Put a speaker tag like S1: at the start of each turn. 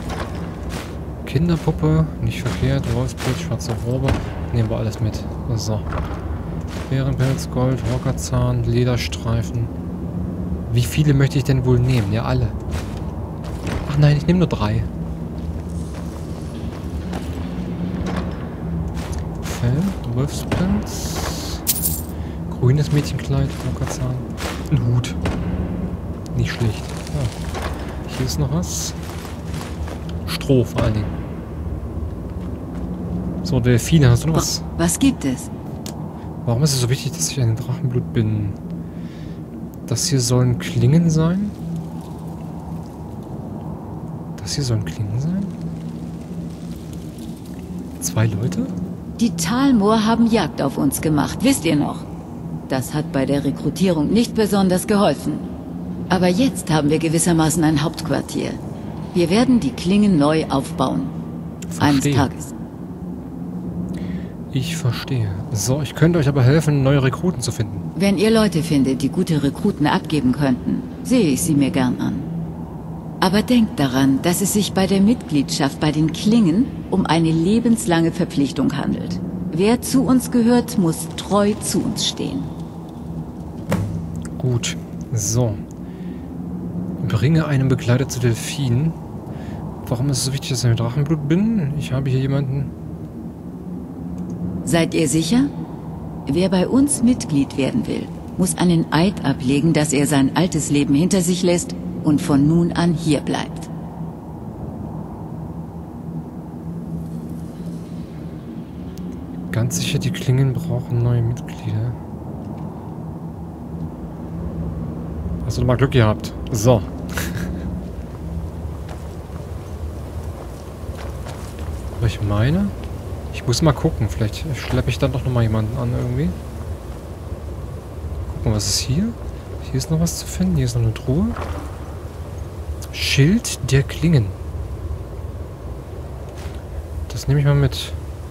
S1: Kinderpuppe, nicht verkehrt. Wolfsbild, schwarze Robe. Nehmen wir alles mit. So. Bärenpelz, Gold, Rockerzahn, Lederstreifen. Wie viele möchte ich denn wohl nehmen? Ja, alle. Ach nein, ich nehme nur drei. Fell, Wolfsprinz. Grünes Mädchenkleid, Rockerzahn. Ein Hut. Nicht schlecht. Ja. Hier ist noch was. Stroh vor allen Dingen. So, Delfine, hast du was?
S2: Was gibt es?
S1: Warum ist es so wichtig, dass ich ein Drachenblut bin? Das hier sollen Klingen sein? Das hier sollen Klingen sein? Zwei Leute?
S2: Die Talmoor haben Jagd auf uns gemacht, wisst ihr noch? Das hat bei der Rekrutierung nicht besonders geholfen. Aber jetzt haben wir gewissermaßen ein Hauptquartier. Wir werden die Klingen neu aufbauen. Eines
S1: Verstehe.
S2: Tages.
S1: Ich verstehe. So, ich könnte euch aber helfen, neue Rekruten zu finden.
S2: Wenn ihr Leute findet, die gute Rekruten abgeben könnten, sehe ich sie mir gern an. Aber denkt daran, dass es sich bei der Mitgliedschaft bei den Klingen um eine lebenslange Verpflichtung handelt. Wer zu uns gehört, muss treu zu uns stehen.
S1: Gut. So. Bringe einen Begleiter zu Delfinen. Warum ist es so wichtig, dass ich mit Drachenblut bin? Ich habe hier jemanden...
S2: Seid ihr sicher? Wer bei uns Mitglied werden will, muss einen Eid ablegen, dass er sein altes Leben hinter sich lässt und von nun an hier bleibt.
S1: Ganz sicher, die Klingen brauchen neue Mitglieder. Hast du mal Glück gehabt. So. Aber ich meine, ich muss mal gucken. Vielleicht schleppe ich dann doch noch mal jemanden an irgendwie. Gucken, was ist hier? Hier ist noch was zu finden. Hier ist noch eine Truhe. Schild der Klingen. Das nehme ich mal mit.